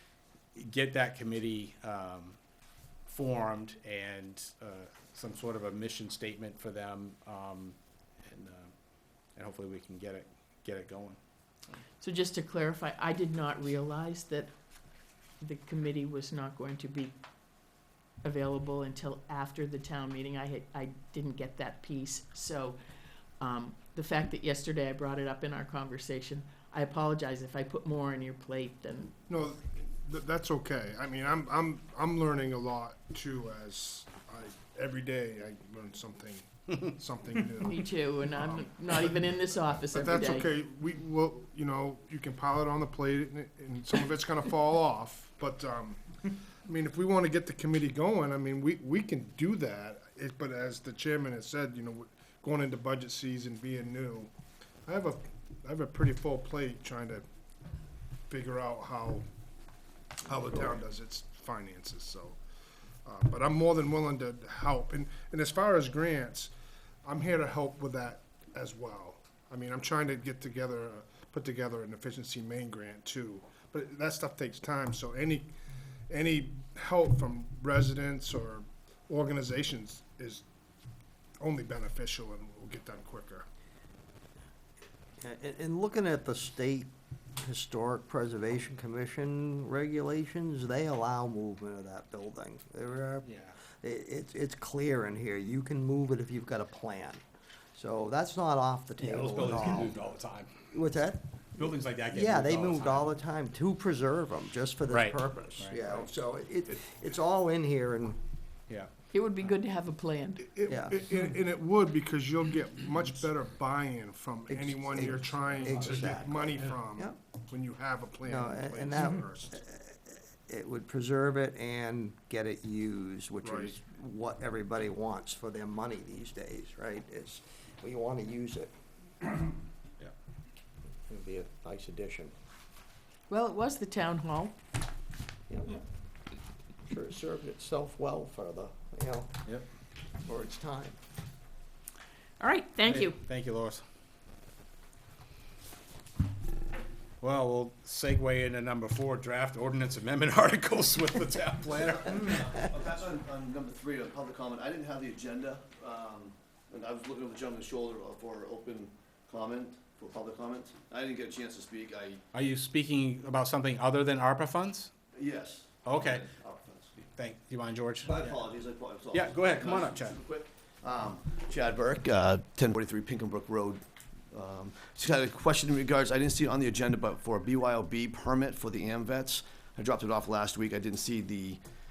get that committee, um, formed and, uh, some sort of a mission statement for them, um, and, uh, and hopefully we can get it, get it going. So just to clarify, I did not realize that the committee was not going to be available until after the town meeting. I had, I didn't get that piece. So, um, the fact that yesterday I brought it up in our conversation, I apologize if I put more on your plate than, No, th- that's okay. I mean, I'm, I'm, I'm learning a lot too as I, every day I learn something, something new. me too, and I'm not even in this office But every day. that's okay. We will, you know, you can pile it on the plate and, and some of it's gonna fall off. But, um, I mean, if we wanna get the committee going, I mean, we, we can do that. It, but as the chairman has said, you know, we're going into budget season, being new, I have a, I have a pretty full plate trying to figure out how, how the town does its finances, so. Uh, but I'm more than willing to help. And, and as far as grants, I'm here to help with that as well. I mean, I'm trying to get together, uh, put together an efficiency main grant too. But that stuff takes time, so any, any help from residents or organizations is only beneficial and will get done quicker. And, and looking at the state Historic Preservation Commission regulations, they allow movement of that building. There are, Yeah. i- it's, it's clear in here, you can move it if you've got a plan. So that's not off the Yeah, those table at buildings get all. moved all the time. What's that? Buildings like that get moved Yeah, they the moved time. all the time to preserve them, just for this Right, purpose, right, you know, right. so it, it's all in here and, Yeah. It would be good to have a plan. It, Yeah. it- and and it would, because you'll get much better buy-in from Ex- anyone you're ex- trying to get exactly. money from Yep. when you have a plan No, in and- place and that- first. it would preserve it and get it used, which Right. is what everybody wants for their money these days, right? Is, we want to use it. Yeah. It'd be a nice addition. Well, it was the town hall. you know. Sure, it served itself well for the, you know, Yep. for its time. All right, thank Hey, you. Thank you, Lois. Well, we'll segue into number four, draft ordinance amendment articles with the town planner. Uh, Back on, on number three, on public comment, I didn't have the agenda, um, and I was looking over Jonathan's shoulder for open comment, for public comment. I didn't get a chance to speak, I, Are you speaking about something other than ARPA funds? yes. Okay. Oh, thanks. Thank, do you mind, George? My apologies, I apologize. Yeah, go ahead. Come on up, Chad. Super quick. Um, Chad Burke, uh, ten forty-three Pinkenbrook Road. Um, Just had a question in regards, I didn't see it on the agenda, but for a BYOB permit for the AMVets. I dropped it off last week, I didn't see the,